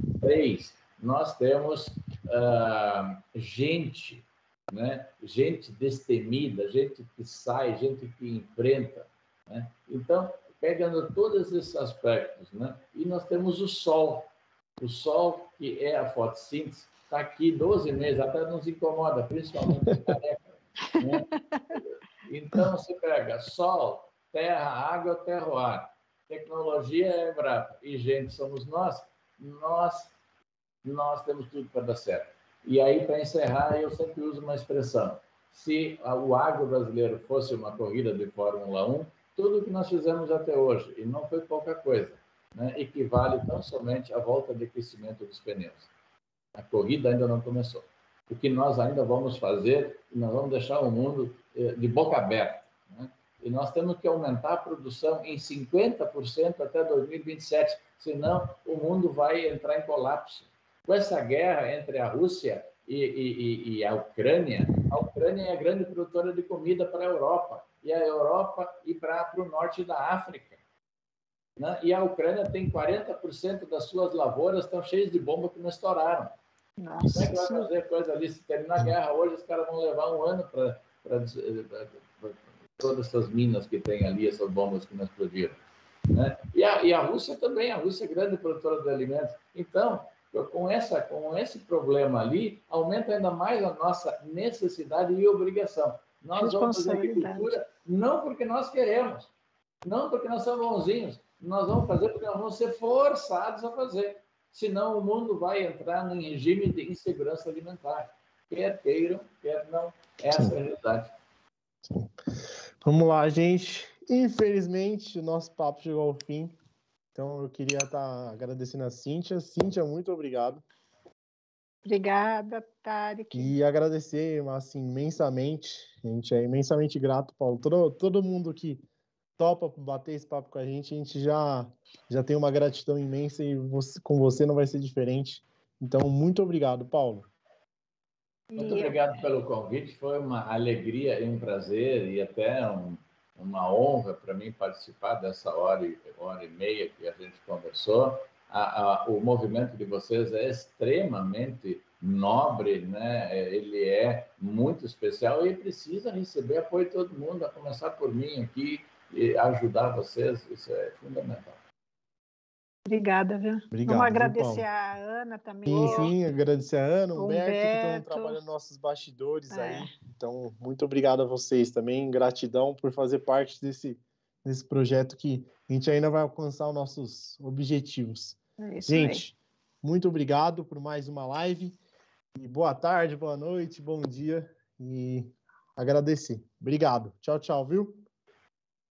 Três, nós temos uh, gente, né? gente destemida, gente que sai, gente que enfrenta. Né? Então, pegando todos esses aspectos, né? E nós temos o Sol. O Sol, que é a fotossíntese, está aqui 12 meses, até nos incomoda, principalmente né? Então, você pega Sol, Terra, Água, Terroar. Tecnologia é Embrapa e gente somos nós. Nós, nós temos tudo para dar certo. E aí, para encerrar, eu sempre uso uma expressão. Se o agro brasileiro fosse uma corrida de Fórmula 1, tudo o que nós fizemos até hoje, e não foi pouca coisa, né, equivale tão somente à volta de aquecimento dos pneus. A corrida ainda não começou. O que nós ainda vamos fazer, nós vamos deixar o mundo eh, de boca aberta. Né? E nós temos que aumentar a produção em 50% até 2027, senão o mundo vai entrar em colapso. Com essa guerra entre a Rússia e, e, e a Ucrânia, a Ucrânia é a grande produtora de comida para a Europa e a Europa e para o norte da África. Né? E a Ucrânia tem 40% das suas lavouras estão cheias de bomba que não estouraram. Nossa. Como é que vai fazer coisa ali? Se terminar a guerra hoje, os caras vão levar um ano para todas essas minas que tem ali, essas bombas que não explodiram. Né? E, a, e a Rússia também, a Rússia é grande produtora de alimentos. Então, com, essa, com esse problema ali, aumenta ainda mais a nossa necessidade e obrigação. Nós vamos fazer agricultura não porque nós queremos, não porque nós somos bonzinhos, nós vamos fazer porque nós vamos ser forçados a fazer. Senão o mundo vai entrar num regime de insegurança alimentar. Quer queiram, quer não. Essa Sim. é a realidade. Sim. Vamos lá, gente. Infelizmente, o nosso papo chegou ao fim. Então, eu queria estar agradecendo a Cíntia. Cíntia, muito obrigado. Obrigada, Tarek. E agradecer, assim, imensamente. A gente é imensamente grato, Paulo. Todo, todo mundo que topa bater esse papo com a gente, a gente já, já tem uma gratidão imensa e você, com você não vai ser diferente. Então, muito obrigado, Paulo. Muito obrigado pelo convite. Foi uma alegria e um prazer e até um, uma honra para mim participar dessa hora e, hora e meia que a gente conversou a, a, o movimento de vocês é extremamente nobre, né? Ele é muito especial e precisa receber apoio de todo mundo, a começar por mim aqui e ajudar vocês, isso é fundamental. Obrigada, viu? Obrigado, Vamos agradecer viu, a Ana também. Sim, sim, agradecer a Ana, o Humberto, Humberto, que estão trabalhando nossos bastidores é. aí. Então, muito obrigado a vocês também. Gratidão por fazer parte desse, desse projeto que a gente ainda vai alcançar os nossos objetivos. É Gente, aí. muito obrigado por mais uma live. E boa tarde, boa noite, bom dia. E agradecer. Obrigado. Tchau, tchau, viu?